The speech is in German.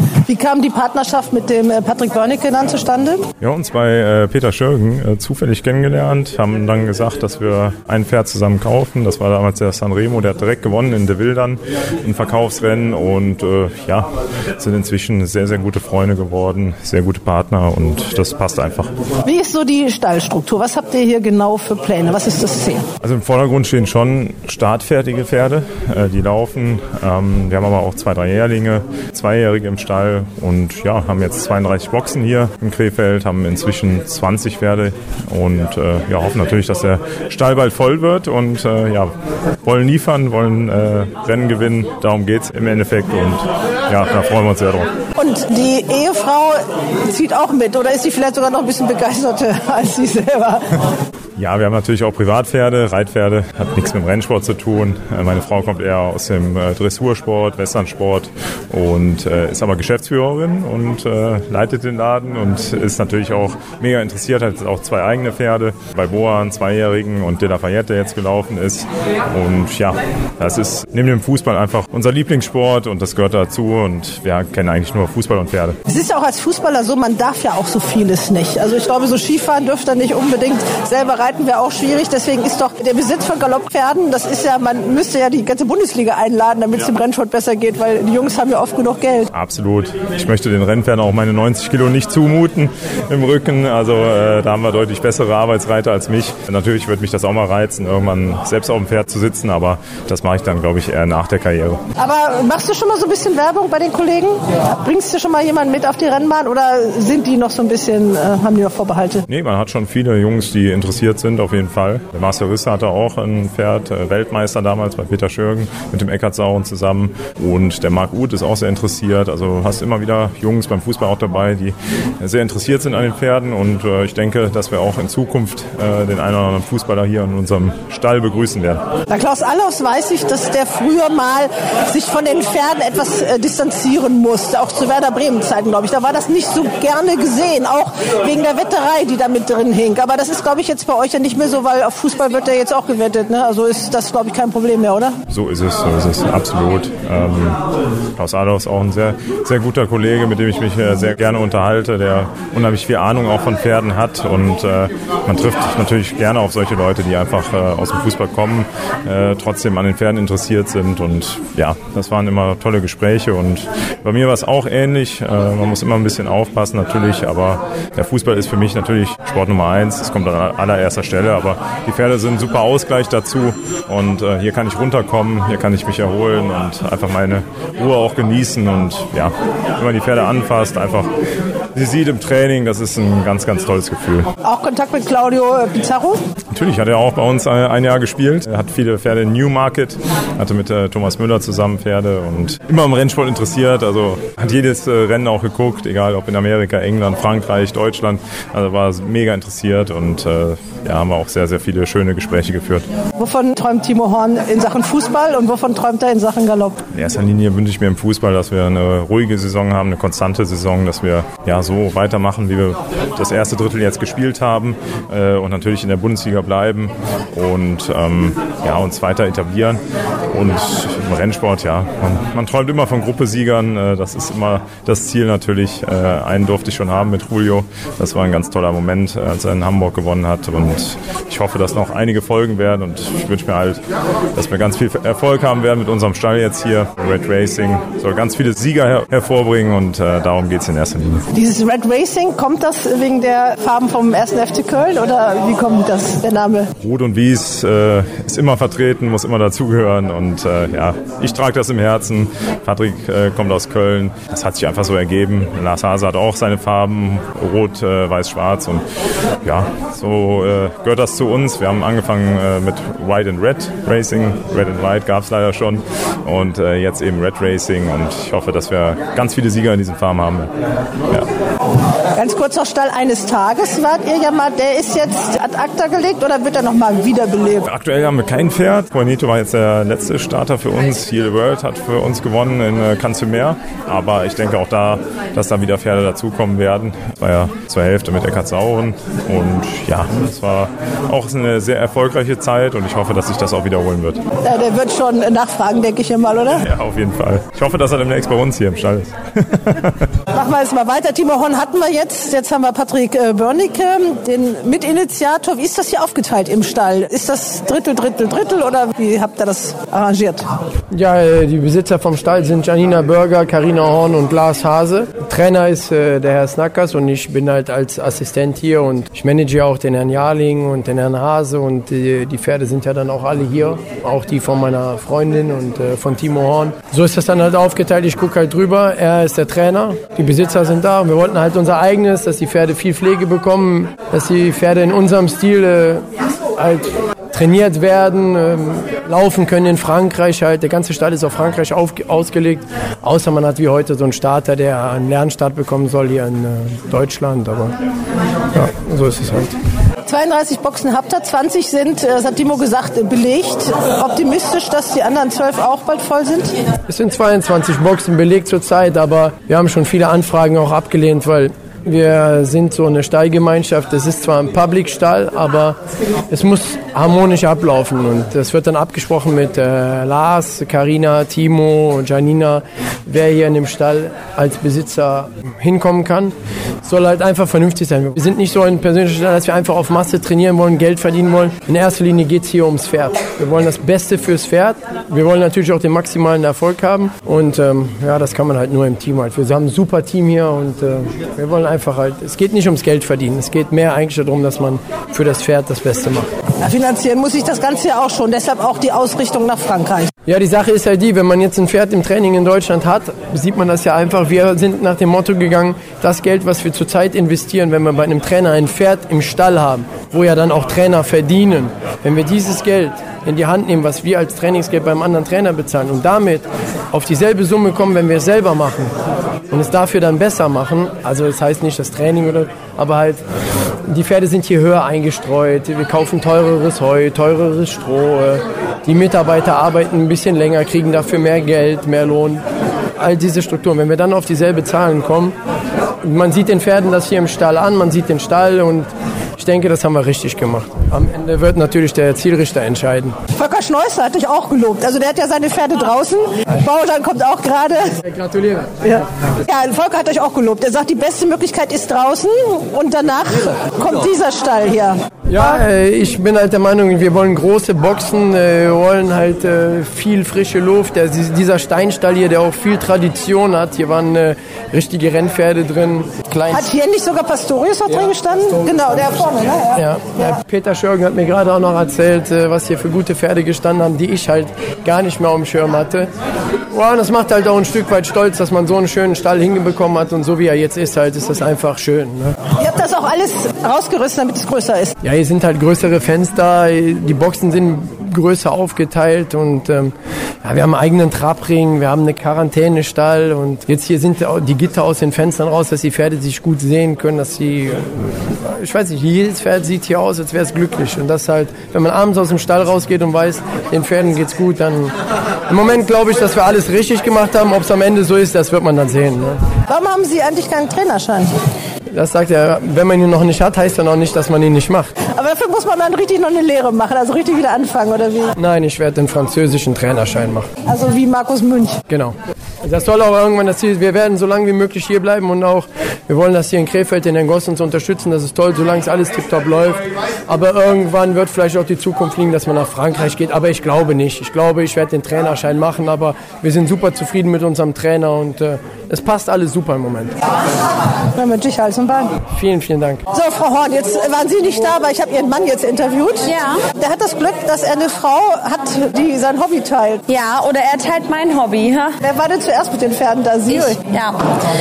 Wie kam die Partnerschaft mit dem äh, Patrick Börnecke dann zustande? Ja, uns bei äh, Peter Schürgen äh, zufällig kennengelernt, haben dann gesagt, dass wir ein Pferd zusammen kaufen. Das war damals der Sanremo, der hat direkt gewonnen in De Wildern, ein Verkaufsrennen und ja, sind inzwischen sehr, sehr gute Freunde geworden, sehr gute Partner und das passt einfach. Wie ist so die Stallstruktur? Was habt ihr hier genau für Pläne? Was ist das Ziel? Also im Vordergrund stehen schon startfertige Pferde, die laufen. Ähm, wir haben aber auch zwei, drei Jährlinge, Zweijährige im Stall und ja, haben jetzt 32 Boxen hier in Krefeld, haben inzwischen 20 Pferde und äh, ja, hoffen natürlich, dass der Stall bald voll wird und äh, ja, wollen liefern, wollen äh, Rennen gewinnen. Darum geht's im Endeffekt und ja, da freuen wir uns sehr drauf. Und die Ehefrau zieht auch mit oder ist sie vielleicht sogar noch ein bisschen begeisterter als sie selber? Ja, wir haben natürlich auch Privatpferde, Reitpferde, hat nichts mit dem Rennsport zu tun. Äh, Meine Frau kommt eher aus dem äh, Dressursport, Westernsport und äh, ist aber Geschäftsführerin und äh, leitet den Laden und ist natürlich auch mega interessiert, hat jetzt auch zwei eigene Pferde, bei Boa einen Zweijährigen und De La Fayette, der jetzt gelaufen ist. Und ja, das ist neben dem Fußball einfach unser Lieblingssport und das gehört dazu und wir kennen eigentlich nur Fußball und Pferde. Es ist ja auch als Fußballer so, man darf ja auch so vieles nicht. Also ich glaube, so Skifahren dürfte nicht unbedingt selber reiten wäre auch schwierig. Deswegen ist doch der Besitz von Galopppferden, das ist ja, man müsste ja die ganze Bundesliga einladen, damit es dem Rennsport besser geht, weil die Jungs haben ja oft genug Geld. Absolut. Ich möchte den Rennpferden auch meine 90 Kilo nicht zumuten im Rücken. Also äh, da haben wir deutlich bessere Arbeitsreiter als mich. Natürlich würde mich das auch mal reizen, irgendwann selbst auf dem Pferd zu sitzen, aber das mache ich dann, glaube ich, eher nach der Karriere. Aber machst du schon mal so ein bisschen Werbung bei den Kollegen? Bringst du schon mal jemanden mit auf die Rennbahn oder sind die noch so ein bisschen, äh, haben die noch Vorbehalte? Nee, man hat schon viele Jungs, die interessiert sind, auf jeden Fall. Der Marcel Risse hatte auch ein Pferd, äh, Weltmeister damals bei Peter Schürgen mit dem Eckart Sauren zusammen. Und der Marc Uth ist auch sehr interessiert. Also du hast immer wieder Jungs beim Fußball auch dabei, die sehr interessiert sind an den Pferden. Und äh, ich denke, dass wir auch in Zukunft äh, den einen oder anderen Fußballer hier in unserem Stall begrüßen werden. Bei Klaus Allofs weiß ich, dass der früher mal sich von den Pferden etwas äh, distanzieren musste, auch zu Werder Bremen Zeiten, glaube ich. Da war das nicht so gerne gesehen, auch wegen der Wetterei, die da mit drin hing. Aber das ist, glaube ich, jetzt bei euch ja nicht mehr so, weil auf Fußball wird ja jetzt auch gewettet. Ne? Also ist das, glaube ich, kein Problem mehr, oder? So ist es, so ist es, absolut. Ähm, Klaus Adolf ist auch ein sehr, sehr guter Kollege, mit dem ich mich äh, sehr gerne unterhalte, der unheimlich viel Ahnung auch von Pferden hat. Und äh, man trifft natürlich gerne auf solche Leute, die einfach äh, aus dem Fußball kommen, trotzdem an den Pferden interessiert sind. Und ja, das waren immer tolle Gespräche. Und bei mir war es auch ähnlich. Äh, man muss immer ein bisschen aufpassen natürlich, aber der Fußball ist für mich natürlich Sport Nummer eins. Das kommt an allererster Stelle, aber die Pferde sind ein super Ausgleich dazu. Und hier kann ich runterkommen, hier kann ich mich erholen und einfach meine Ruhe auch genießen. Und ja, wenn man die Pferde anfasst, einfach sie sieht im Training, das ist ein ganz, ganz tolles Gefühl. Auch Kontakt mit Claudio äh, Pizarro? Natürlich hat er auch bei uns ein Jahr gespielt. Er hat viele Pferde in Newmarket, hatte mit äh, Thomas Müller zusammen Pferde und immer im Rennsport interessiert. Also hat jedes äh, Rennen auch geguckt, egal ob in Amerika, England, Frankreich, Deutschland. Also war mega interessiert und äh, ja, haben wir auch sehr, sehr viele schöne Gespräche geführt. Wovon träumt Timo Horn in Sachen Fußball und wovon träumt er in Sachen Galopp? In erster Linie wünsche ich mir im Fußball, dass wir eine ruhige Saison haben, eine konstante Saison, dass wir ja so weitermachen, wie wir das erste Drittel jetzt gespielt haben äh, und natürlich in der Bundesliga bleiben und ähm, ja, uns weiter etablieren. Und im Rennsport, ja, man, man träumt immer von Gruppesiegern. Äh, das ist immer das Ziel natürlich. Äh, einen durfte ich schon haben mit Julio. Das war ein ganz toller Moment, als er in Hamburg gewonnen hat. Und ich hoffe, dass noch einige folgen werden. Und ich wünsche mir halt, dass wir ganz viel Erfolg haben werden mit unserem Stall jetzt hier. Red Racing soll ganz viele Sieger her hervorbringen und äh, darum geht es in erster Linie. Diese Dieses Red Racing, kommt das wegen der Farben vom 1. FC Köln oder wie kommt das, der Name? Rot und Wies äh, ist immer vertreten, muss immer dazugehören und äh, ja, ich trage das im Herzen. Patrick äh, kommt aus Köln. Das hat sich einfach so ergeben. Lars Hase hat auch seine Farben, rot, äh, weiß, schwarz und ja, so äh, gehört das zu uns. Wir haben angefangen äh, mit White and Red Racing. Red and White gab es leider schon und jetzt eben Red Racing und ich hoffe, dass wir ganz viele Sieger in diesen Farben haben. Ja. Ganz kurz noch Stall eines Tages wart ihr ja mal, der ist jetzt ad acta gelegt oder wird er nochmal wiederbelebt? Aktuell haben wir kein Pferd. Juanito war jetzt der letzte Starter für uns. Heal World hat für uns gewonnen in äh, Canzumer. Aber ich denke auch da, dass da wieder Pferde dazukommen werden. Das war ja zur Hälfte mit der Katzauren. Und ja, das war auch eine sehr erfolgreiche Zeit und ich hoffe, dass sich das auch wiederholen wird. Ja, der wird schon nachfragen, denke ich mal, oder? Ja, auf jeden Fall. Ich hoffe, dass er demnächst bei uns hier im Stall ist. Machen wir jetzt mal weiter. Timo Horn hatten wir jetzt. Jetzt haben wir Patrick äh, Börnicke, den Mitinitiator. Wie ist das hier aufgeteilt im Stall? Ist das Drittel, Drittel, Drittel oder wie habt ihr das arrangiert? Ja, äh, die Besitzer vom Stall sind Janina Börger, Karina Horn und Lars Hase. Trainer ist äh, der Herr Snackers und ich bin halt als Assistent hier und ich manage auch den Herrn Jarling und den Herrn Hase und die, Pferde sind ja dann auch alle hier, auch die von meiner Freundin und von Timo Horn. So ist das dann halt aufgeteilt. Ich gucke halt drüber. Er ist der Trainer, die Besitzer sind da und wir wollten halt unser eigenes, dass die Pferde viel Pflege bekommen, dass die Pferde in unserem Stil äh, halt trainiert werden, ähm, laufen können in Frankreich halt. Der ganze Stall ist auf Frankreich auf, ausgelegt, außer man hat wie heute so einen Starter, der einen Lernstart bekommen soll hier in äh, Deutschland. Aber ja, so ist es halt. 32 Boxen habt ihr, 20 sind, äh, das hat Timo gesagt, belegt. Optimistisch, dass die anderen 12 auch bald voll sind? Es sind 22 Boxen belegt zurzeit, aber wir haben schon viele Anfragen auch abgelehnt, weil wir sind so eine Stallgemeinschaft. Das ist zwar ein Public-Stall, aber es muss harmonisch ablaufen. Und das wird dann abgesprochen mit äh, Lars, Karina, Timo und Janina, wer hier in dem Stall als Besitzer hinkommen kann. Soll halt einfach vernünftig sein. Wir sind nicht so ein persönlicher Stall, dass wir einfach auf Masse trainieren wollen, Geld verdienen wollen. In erster Linie geht es hier ums Pferd. Wir wollen das Beste fürs Pferd. Wir wollen natürlich auch den maximalen Erfolg haben. Und ähm, ja, das kann man halt nur im Team halt. Wir haben ein super Team hier und äh, wir wollen einfach halt, es geht nicht ums Geld verdienen. Es geht mehr eigentlich darum, dass man für das Pferd das Beste macht. Finanzieren muss ich das Ganze ja auch schon, deshalb auch die Ausrichtung nach Frankreich. Ja, die Sache ist halt die, wenn man jetzt ein Pferd im Training in Deutschland hat, sieht man das ja einfach. Wir sind nach dem Motto gegangen, das Geld, was wir zurzeit investieren, wenn wir bei einem Trainer ein Pferd im Stall haben, wo ja dann auch Trainer verdienen, wenn wir dieses Geld in die Hand nehmen, was wir als Trainingsgeld beim anderen Trainer bezahlen und damit auf dieselbe Summe kommen, wenn wir es selber machen und es dafür dann besser machen, also das heißt nicht das Training oder, aber halt die Pferde sind hier höher eingestreut, wir kaufen teureres Heu, teureres Stroh, die Mitarbeiter arbeiten ein bisschen länger, kriegen dafür mehr Geld, mehr Lohn, all diese Strukturen. Wenn wir dann auf dieselbe Zahlen kommen, man sieht den Pferden das hier im Stall an, man sieht den Stall und ich denke, das haben wir richtig gemacht. Am Ende wird natürlich der Zielrichter entscheiden. Volker Schneusser hat dich auch gelobt. Also der hat ja seine Pferde draußen. Baujan kommt auch gerade. Gratuliere. Ja. ja, Volker hat euch auch gelobt. Er sagt, die beste Möglichkeit ist draußen und danach kommt dieser Stall hier. Ja, äh, ich bin halt der Meinung, wir wollen große Boxen, äh, wir wollen halt äh, viel frische Luft. Der, dieser Steinstall hier, der auch viel Tradition hat, hier waren richtige Rennpferde drin. Klein. Hat hier nicht sogar Pastorius noch drin gestanden? Genau, der vorne, ne? Ja. Ja. Peter Schörgen hat mir gerade auch noch erzählt, äh, was hier für gute Pferde gestanden haben, die ich halt gar nicht mehr auf dem Schirm hatte. Und das macht halt auch ein Stück weit stolz, dass man so einen schönen Stall hingebekommen hat und so wie er jetzt ist, halt ist das einfach schön. Ne? Ihr habt das auch alles rausgerüstet, damit es größer ist. Ja, hier sind halt größere Fenster, die Boxen sind größer aufgeteilt und ähm, ja, wir haben einen eigenen Trabring, wir haben eine Quarantänestall und jetzt hier sind die Gitter aus den Fenstern raus, dass die Pferde sich gut sehen können, dass sie, äh, ich weiß nicht, jedes Pferd sieht hier aus, als wäre es glücklich und das halt, wenn man abends aus dem Stall rausgeht und weiß, den Pferden geht's gut, dann im Moment glaube ich, dass wir alles richtig gemacht haben, ob es am Ende so ist, das wird man dann sehen. Ne? Warum haben Sie eigentlich keinen Trainerschein? Das sagt er, wenn man ihn noch nicht hat, heißt ja noch nicht, dass man ihn nicht macht. Aber dafür muss man dann richtig noch eine Lehre machen, also richtig wieder anfangen, oder wie? Nein, ich werde den französischen Trainerschein machen. Also wie Markus Münch. Genau. Das soll auch irgendwann das Ziel, wir werden so lange wie möglich hier bleiben und auch, wir wollen das hier in Krefeld, in den Goss uns unterstützen, das ist toll, solange es alles tiptop läuft. Aber irgendwann wird vielleicht auch die Zukunft liegen, dass man nach Frankreich geht, aber ich glaube nicht. Ich glaube, ich werde den Trainerschein machen, aber wir sind super zufrieden mit unserem Trainer und äh, Es passt alles super im Moment. Dann wünsche ich Hals und Bein. Vielen, vielen Dank. So, Frau Horn, jetzt waren Sie nicht da, aber ich habe Ihren Mann jetzt interviewt. Ja. Der hat das Glück, dass er eine Frau hat, die sein Hobby teilt. Ja, oder er teilt mein Hobby. Ja? Wer war denn zuerst mit den Pferden da? Sie? Ich, ja,